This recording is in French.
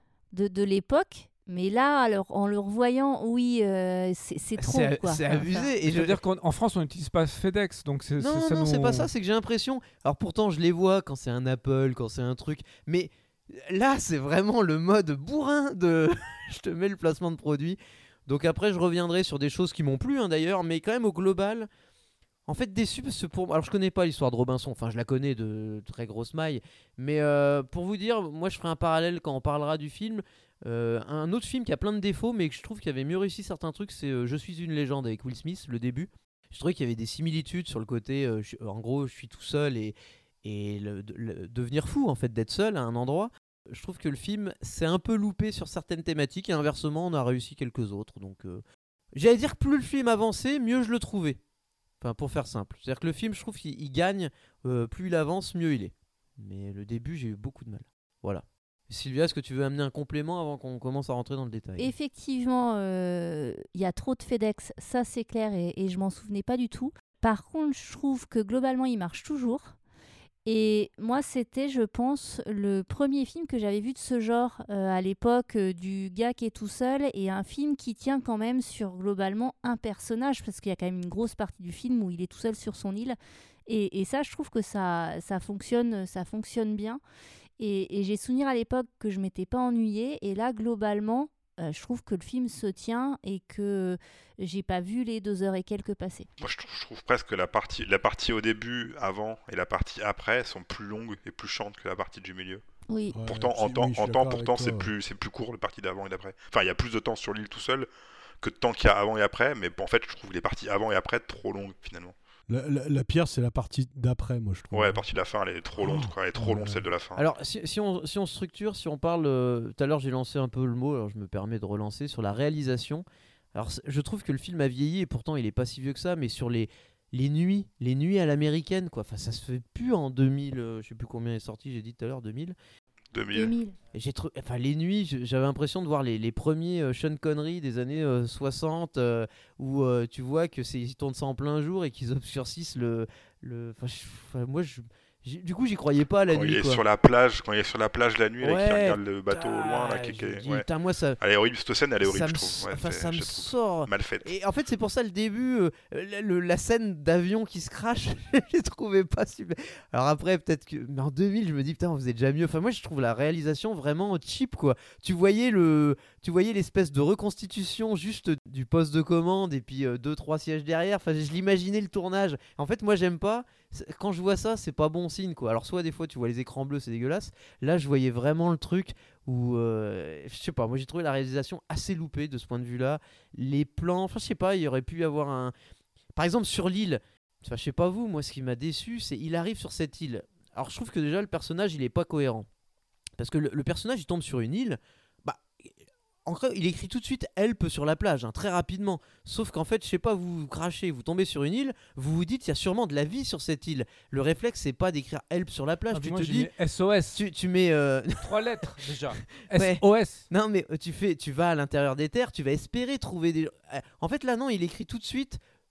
de, de l'époque. Mais là, alors, en le revoyant, oui, euh, c'est c'est Ah, trop. C'est quoi. c'est Enfin, abusé. Et Je je veux dire qu'en en France, on n'utilise pas FedEx, donc c'est Non, c'est- non, ça non, c'est nous- pas ça. C'est que j'ai l'impression. Alors pourtant, je les vois quand c'est un Apple, quand c'est un truc. Mais là, c'est vraiment le mode bourrin de. je te mets le placement de produit. Donc après, je reviendrai sur des choses qui m'ont plu, hein, d'ailleurs. Mais quand même, au global, en fait, déçu parce que pour. moi- Alors, je connais pas l'histoire de Robinson. Enfin, je la connais de très grosse maille. Mais euh, pour vous dire, moi, je ferai un parallèle quand on parlera du film. Euh, un autre film qui a plein de défauts, mais que je trouve qu'il avait mieux réussi certains trucs, c'est euh, Je suis une légende avec Will Smith, le début. Je trouvais qu'il y avait des similitudes sur le côté, euh, je- en gros, je suis tout seul et, et le- de- le- devenir fou, en fait, d'être seul à un endroit. Je trouve que le film s'est un peu loupé sur certaines thématiques et inversement, on a réussi quelques autres. Donc, euh, j'allais dire, plus le film avançait, mieux je le trouvais. Enfin, pour faire simple. C'est-à-dire que le film, je trouve qu'il il gagne, euh, plus il avance, mieux il est. Mais le début, j'ai eu beaucoup de mal. Voilà. Sylvia, est-ce que tu veux amener un complément avant qu'on commence à rentrer dans le détail Effectivement, euh, il y a trop de FedEx, ça c'est clair, et, et je m'en souvenais pas du tout. Par contre, je trouve que globalement, il marche toujours. Et moi, c'était, je pense, le premier film que j'avais vu de ce genre euh, à l'époque euh, du gars qui est tout seul et un film qui tient quand même sur globalement un personnage parce qu'il y a quand même une grosse partie du film où il est tout seul sur son île. Et, et ça, je trouve que ça, ça fonctionne, ça fonctionne bien. Et, et j'ai souvenir à l'époque que je m'étais pas ennuyée. Et là, globalement, euh, je trouve que le film se tient et que j'ai pas vu les deux heures et quelques passer. Moi, je trouve, je trouve presque que la partie, la partie au début, avant, et la partie après sont plus longues et plus chantes que la partie du milieu. Oui. Ouais, Pourtant, si- en oui, temps, je suis en d'accord temps avec pourtant, toi, c'est ouais. plus, c'est plus court le parti d'avant et d'après. Enfin, il y a plus de temps sur l'île tout seul que de temps qu'il y a avant et après, mais en fait, je trouve les parties avant et après trop longues finalement. La, la- la pire, c'est la partie d'après, moi, je trouve. Ouais, la partie de la fin, elle est trop longue, quoi, elle est trop Oh là longue là. celle de la fin. Alors, si, si on, si on structure, si on parle. euh, Tout à l'heure, j'ai lancé un peu le mot, alors je me permets de relancer sur la réalisation. Alors, c- je trouve que le film a vieilli et pourtant il est pas si vieux que ça, mais sur les, les nuits, les nuits à l'américaine, quoi. Enfin, ça se fait plus en 2000, euh, je sais plus combien est sorti, j'ai dit tout à l'heure 2000. 2000. Émile. Et J'ai trouvé, enfin les nuits, je- j'avais l'impression de voir les, les premiers euh, Sean Connery des années euh, 60 euh, où euh, tu vois que c'est ils tournent ça en plein jour et qu'ils obscurcissent le, le. Enfin, je- enfin, moi, je, j'ai- du coup, j'y croyais pas à la Quand nuit. il est quoi. sur la plage, quand il est sur la plage la nuit, là, et qu'il Ouais, regarde le bateau au loin, là, Ah, qui- qui- je me dis, ouais. putain, moi ça, Elle est horrible cette scène, elle est horrible, ça je me, trouve. Ouais, enfin, c'est- ça me je trouve sort. mal faite. Et en fait, c'est pour ça le début, euh, la, le- la scène d'avion qui se crache, j'ai trouvé pas super. Alors après, peut-être que. Mais en 2000, je me dis, putain, on faisait déjà mieux. Enfin, moi, je trouve la réalisation vraiment cheap, quoi. Tu voyais le, tu voyais l'espèce de reconstitution juste du poste de commande et puis euh, deux, trois sièges derrière. Enfin, je l'imaginais le tournage. En fait, moi, j'aime pas. C'est- Quand je vois ça, c'est pas bon signe, quoi. Alors, soit des fois, tu vois les écrans bleus, c'est dégueulasse. Là, je voyais vraiment le truc où, euh, je sais pas, moi, j'ai trouvé la réalisation assez loupée de ce point de vue-là les plans. Enfin, je sais pas, il y aurait pu y avoir un. Par exemple, sur l'île, enfin, je sais pas vous, moi, ce qui m'a déçu, c'est il arrive sur cette île. Alors, je trouve que déjà, le personnage, il est pas cohérent. Parce que le, le personnage, il tombe sur une île, bah. Encore, il écrit tout de suite help sur la plage, hein, très rapidement. Sauf qu'en fait, je sais pas, vous crachez, vous tombez sur une île, vous vous dites, il y a sûrement de la vie sur cette île. Le réflexe, c'est pas d'écrire help sur la plage. Ah, tu moi, te j'ai dis, mis SOS, tu, tu mets. euh, trois lettres déjà. Ouais. SOS. Non mais euh, tu fais, tu vas à l'intérieur des terres, tu vas espérer trouver des. Euh, En fait là non, il écrit tout de suite.